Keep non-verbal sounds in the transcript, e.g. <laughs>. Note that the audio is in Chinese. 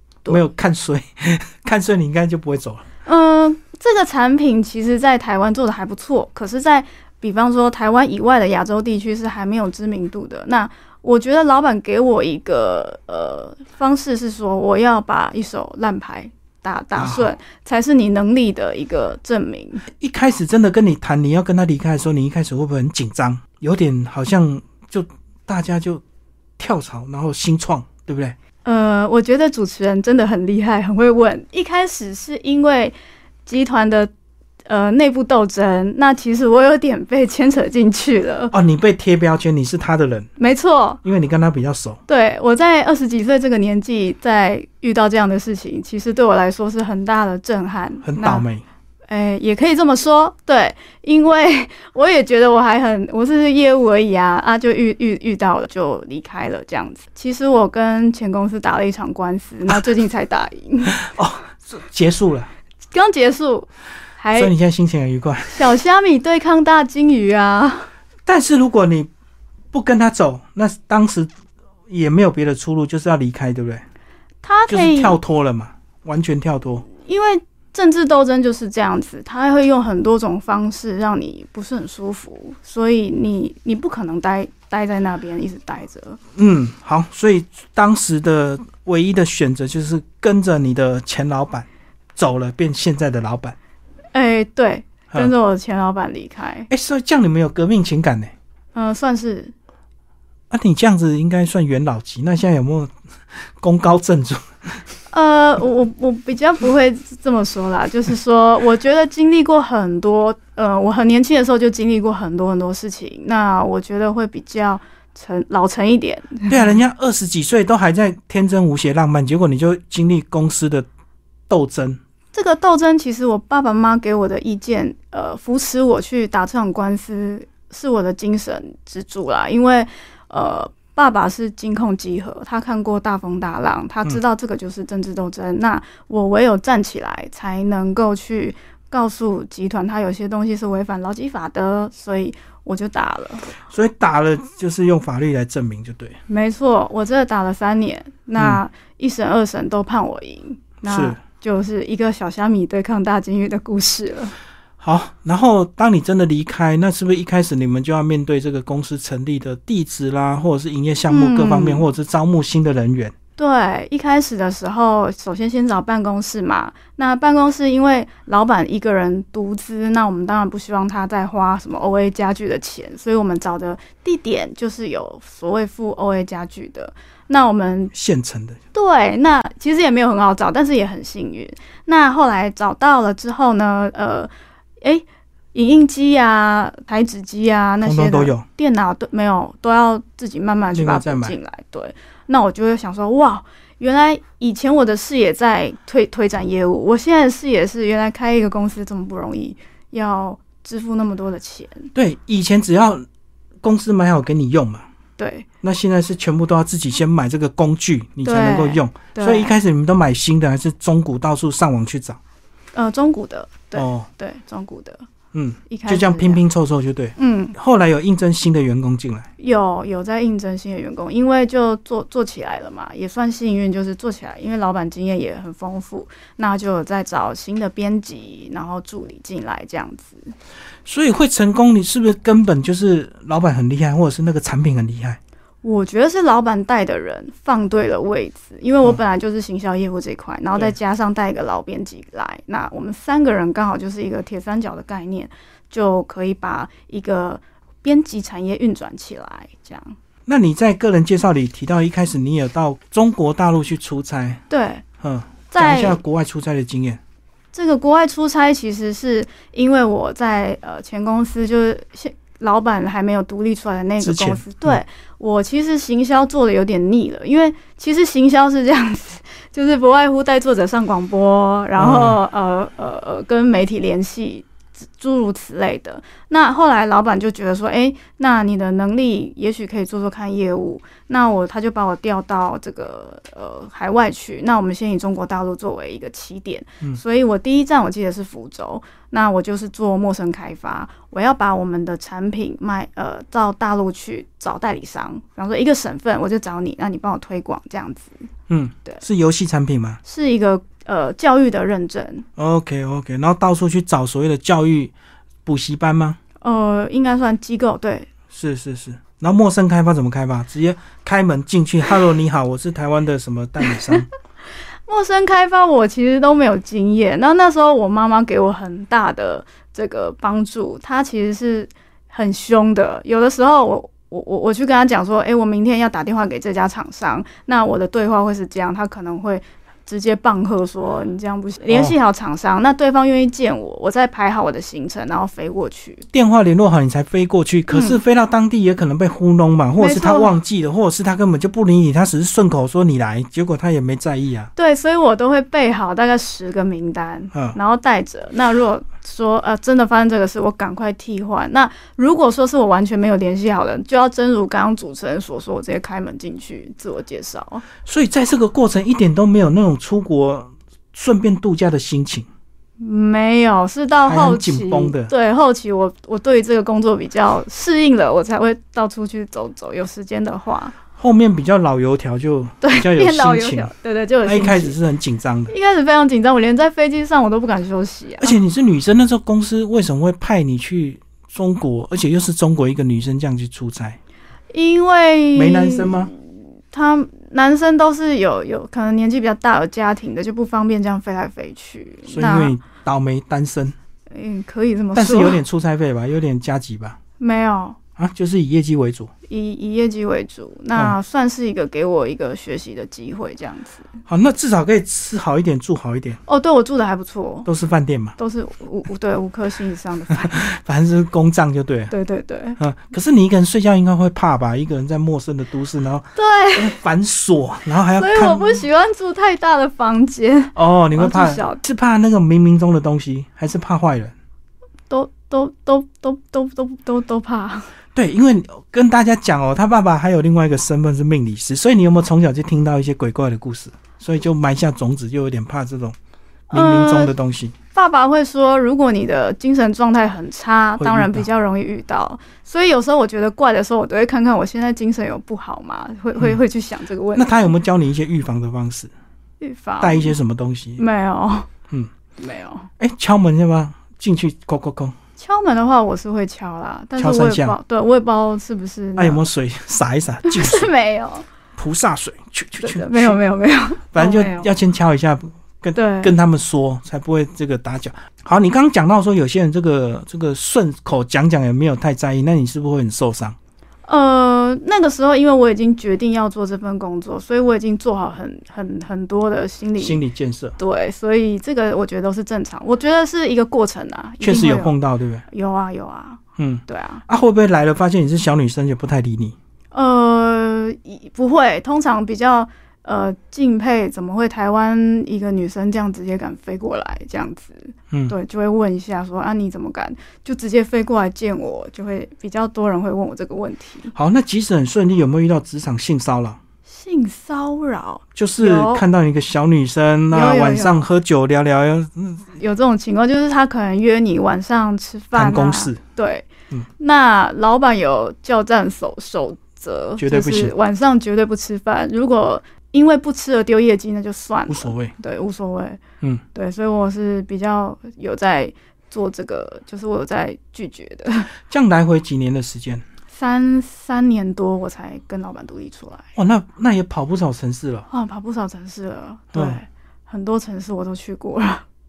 对没有看衰， <laughs> 看衰你应该就不会走了。嗯、这个产品其实在台湾做的还不错，可是在比方说台湾以外的亚洲地区是还没有知名度的。那我觉得老板给我一个呃方式是说，我要把一手烂牌打打顺，才是你能力的一个证明。一开始真的跟你谈你要跟他离开的时候，你一开始会不会很紧张？有点好像就大家就跳槽，然后新创，对不对？呃，我觉得主持人真的很厉害，很会问。一开始是因为集团的呃内部斗争，那其实我有点被牵扯进去了。哦，你被贴标签，你是他的人，没错，因为你跟他比较熟。对，我在二十几岁这个年纪，在遇到这样的事情，其实对我来说是很大的震撼，很倒霉，那。哎、也可以这么说，对，因为我也觉得我还很，我是业务而已啊，啊，就遇遇遇到了就离开了这样子。其实我跟前公司打了一场官司，然后最近才打赢，结束了，刚结束，所以还你现在心情很愉快。小虾米对抗大金鱼啊，但是如果你不跟他走，那当时也没有别的出路，就是要离开，对不对？他就可是以跳脱了嘛，完全跳脱。因为政治斗争就是这样子，他会用很多种方式让你不是很舒服，所以你你不可能待待在那边一直待着。嗯，好，所以当时的唯一的选择就是跟着你的前老板走了，变现在的老板。哎、对，嗯跟着我的前老板离开，哎、所以这样你们有革命情感呢？嗯、算是啊，你这样子应该算元老级。那现在有没有 <laughs> 功高震 <laughs> 主？呃，我我我比较不会这么说啦，就是说，我觉得经历过很多，呃，我很年轻的时候就经历过很多很多事情，那我觉得会比较沉老成一点。对啊，人家二十几岁都还在天真无邪浪漫，结果你就经历公司的斗争。这个斗争，其实我爸爸妈妈给我的意见，呃，扶持我去打这场官司，是我的精神支柱啦。因为，呃，爸爸是金控集合，他看过大风大浪，他知道这个就是政治斗争。那我唯有站起来，才能够去告诉集团，他有些东西是违反劳基法的，所以我就打了。所以打了就是用法律来证明，就对了。没错，我这打了三年，那一审、二审都判我赢，是那就是一个小虾米对抗大金鱼的故事了。好，然后当你真的离开，那是不是一开始你们就要面对这个公司成立的地址啦，或者是营业项目各方面，嗯或者是招募新的人员？对，一开始的时候，首先先找办公室嘛。那办公室因为老板一个人独资，那我们当然不希望他再花什么 OA 家具的钱，所以我们找的地点就是有所谓付 OA 家具的。那我们现成的，对，那其实也没有很好找，但是也很幸运。那后来找到了之后呢，呃，诶，影印机啊、台纸机啊那通些通的都有。电脑都没有，都要自己慢慢去另把外它再补买进来。对，那我就会想说，哇，原来以前我的视野在推推展业务，我现在的视野是原来开一个公司这么不容易，要支付那么多的钱。对，以前只要公司买好给你用嘛，对，那现在是全部都要自己先买这个工具，你才能够用。对所以一开始你们都买新的，还是中古到处上网去找？呃中古的，对哦，对中古的，嗯，一开就始这样拼。拼凑凑就对。嗯，后来有应征新的员工进来，有有在应征新的员工，因为就做做起来了嘛，也算幸运，就是做起来，因为老板经验也很丰富，那就有在找新的编辑，然后助理进来这样子。所以会成功，你是不是根本就是老板很厉害，或者是那个产品很厉害？我觉得是老板带的人放对了位置，因为我本来就是行销业务这一块，然后再嗯对加上带一个老编辑来，那我们三个人刚好就是一个铁三角的概念，就可以把一个编辑产业运转起来。这样那你在个人介绍里提到，一开始你有到中国大陆去出差，对，嗯，讲一下在国外出差的经验。这个国外出差，其实是因为我在呃前公司就是现老板还没有独立出来的那个之前嗯公司，对、我其实行销做的有点腻了，因为其实行销是这样子， <laughs> 就是不外乎带作者上广播，然后、呃呃呃跟媒体联系。诸如此类的。那后来老板就觉得说，诶，那你的能力也许可以做做看业务。那我他就把我调到这个呃海外去。那我们先以中国大陆作为一个起点，嗯所以我第一站我记得是福州。那我就是做陌生开发，我要把我们的产品卖呃到大陆去找代理商，比方说一个省份我就找你，那你帮我推广这样子，嗯，对是游戏产品吗是一个呃教育的认证， ？OK OK，然后到处去找所谓的教育补习班吗？呃，应该算机构对，是是是。然后陌生开发怎么开发？直接开门进去，Hello，你好，我是台湾的什么代理 <laughs> 商？陌生开发我其实都没有经验。那那时候我妈妈给我很大的这个帮助，她其实是很凶的。有的时候我我我我去跟她讲说，诶、我明天要打电话给这家厂商，那我的对话会是这样，她可能会。直接棒喝说你这样不行，联系好厂商，那对方愿意见我，我再排好我的行程，然后飞过去。电话联络好你才飞过嗯去，可是飞到当地也可能被糊弄嘛，或者是他没嗯错忘记了，或者是他根本就不理你，他只是顺口说你来，结果他也没在意啊。对，所以我都会备好大概十个名单，嗯，然后带着。那如果说呃真的发生这个事，我赶快替换。那如果说是我完全没有联系好的，就要真如刚刚主持人所说，我直接开门进去自我介绍。所以在这个过程一点都没有那种出国顺便度假的心情。没有，是到还很后期紧绷的对后期我我对这个工作比较适应了，我才会到处去走走。有时间的话，后面比较老油条就对比较有变老油心情条，，对对，就有那一心开情始是很紧张的。一开始非常紧张，我连在飞机上我都不敢休息啊。而且你是女生，那时候公司为什么会派你去中国，而且又是中国一个女生这样去出差？因为没男生吗？他男生都是有有可能年纪比较大有家庭的，就不方便这样飞来飞去。所以因那为倒霉单身，嗯，可以这么说，但是有点出差费吧，有点加急吧？没有啊，就是以业绩为主。以以业绩为主，嗯那算是一个给我一个学习的机会这样子。好，那至少可以吃好一点，住好一点，哦，对我住的还不错，都是饭店嘛，都是五五对五颗星以上 <laughs> 的饭反正是公账就对了。对对对嗯，可是你一个人睡觉应该会怕吧？一个人在陌生的都市，然后对，反锁，然后还要所以我看不喜欢住太大的房间，哦，你会怕房子小是怕那个冥冥中的东西，还是怕坏人？都都都都都都都都怕。对，因为跟大家讲哦，他爸爸还有另外一个身份是命理师，所以你有没有从小就听到一些鬼怪的故事？所以就埋下种子，就有点怕这种冥冥中的东西。爸爸会说，如果你的精神状态很差，会遇当然到比较容易遇到。所以有时候我觉得怪的时候，我都会看看我现在精神有不好吗？会会嗯会去想这个问那题。他有没有教你一些预防的方式？预防带一些什么东西？没有？嗯，没有。哎、敲门要不要进去？叩叩叩，敲门的话，我是会敲啦，但是敲我三也不知下哎道，对我也不知道是不是那、那。有没有水洒一洒？净水、是没有，菩萨水，去去对去对， <laughs> 没有去，没有没有。反正哦没有就要先敲一下，对，跟他们说，才不会这个打搅。好，你刚刚讲到说有些人这个这个顺口讲讲也没有太在意，那你是不是会很受伤？呃，那个时候因为我已经决定要做这份工作，所以我已经做好很很很多的心理心理建设对，所以这个我觉得都是正常，我觉得是一个过程啊，一确实定有会碰到，对不对？有啊有啊，嗯，对啊，啊，会不会来了发现你是小女生就不太理你？呃，一不会，通常比较呃敬佩，怎么会台湾一个女生这样直接敢飞过来这样子？嗯，对，就会问一下说啊你怎么敢就直接飞过来见我？就会比较多人会问我这个问题。好，那即使很顺利，有没有遇到职场性骚扰？性骚扰就是有看到一个小女生，那有有晚上喝酒聊聊，有这种情况，就是他可能约你晚上吃饭、啊，谈公事，对，嗯那老板有叫战守守则，绝对不行就是晚上绝对不吃饭。如果因为不吃而丢业绩，那就算了，无所谓。对，无所谓。嗯，对，所以我是比较有在做这个，就是我有在拒绝的。 <laughs> 这样来回几年的时间，三三年多我才跟老板独立出来，哇，哦那那也跑不少城市了，哇，跑不少城市了，对，嗯很多城市我都去过了，